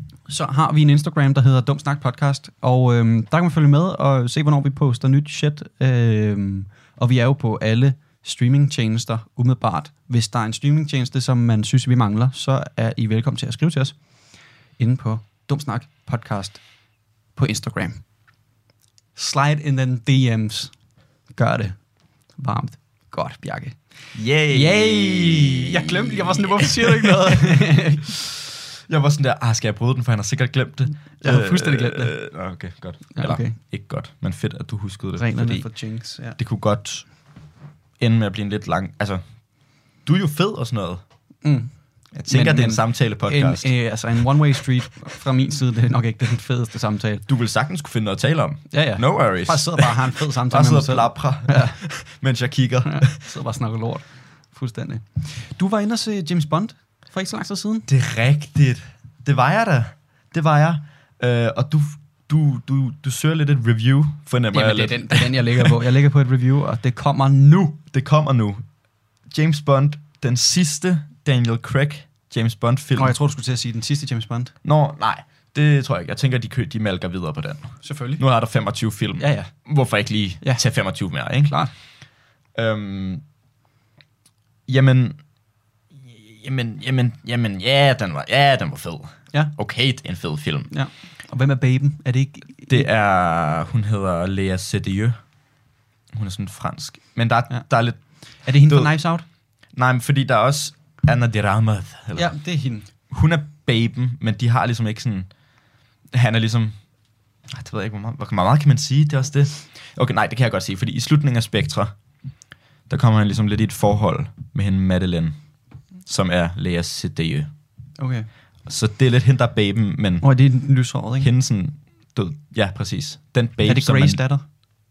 så har vi en Instagram, der hedder Dum Snak Podcast, og øh, der kan man følge med og se, hvornår vi poster nyt shit, øh, og vi er jo på alle streamingtjenester umiddelbart. Hvis der er en streamingtjeneste, som man synes, vi mangler, så er I velkommen til at skrive til os inde på Dumsnak Podcast på Instagram. Slide in the DM's. Gør det. Varmt. Godt, Bjarke. Yay. Yay! Jeg glemte, jeg var sådan, hvorfor siger du ikke noget? Jeg var sådan der, ah, skal jeg bryde den, for han har sikkert glemt det. Jeg har fuldstændig glemt det. Øh, øh, okay, godt. Ja, Eller, okay. ikke godt, men fedt, at du huskede det. Reglerne fordi for Jinx, ja. det kunne godt ende med at blive en lidt lang... Altså, du er jo fed og sådan noget. Mm. Jeg tænker, Men- det er en samtale-podcast. En, øh, altså en one-way street fra min side, det er nok ikke den fedeste samtale. du vil sagtens kunne finde noget at tale om. Ja, ja. No worries. Bare sidder bare og har en fed samtale Bare med mig selv. plapre, Ja. mens jeg kigger. Ja, sidder bare og snakker lort. Fuldstændig. Du var inde og se James Bond for ikke så lang tid siden. Det er rigtigt. Det var jeg da. Det var jeg. Øh, og du, du, du, du søger lidt et review, fornemmer Jamen, jeg det, er lidt. den, det er den, jeg ligger på. Jeg ligger på et review, og det kommer nu. Det kommer nu. James Bond, den sidste Daniel Craig James Bond film. Og jeg tror, du skulle til at sige den sidste James Bond. Nå, nej. Det tror jeg ikke. Jeg tænker, de, de malker videre på den. Selvfølgelig. Nu er der 25 film. Ja, ja. Hvorfor ikke lige ja. tage 25 mere, ikke? Klart. Øhm, jamen, jamen, jamen, jamen, ja, den var, ja, den var fed. Ja. Okay, det er en fed film. Ja. Og hvem er baben? Er det ikke... Det er, hun hedder Lea Sedieu. Hun er sådan fransk. Men der, Ja. der er lidt, Er det hende Du- fra Knives Out? nej, men fordi der er også Anna de. Eller, Ja, det er hende. Hun er baben, men de har ligesom ikke sådan, han er ligesom, Ej, det ved jeg ikke, hvor meget, hvor meget kan man sige, det er også det. Okay, nej, det kan jeg godt sige, fordi i slutningen af Spectra, der kommer han ligesom lidt i et forhold med hende Madeleine, som er Lea Sedieu. Okay. Så det er lidt hende, der er baben, men Og det er den lyshåret, ikke? hende sådan død. Ja, præcis. Den babe, er det som Grace datter?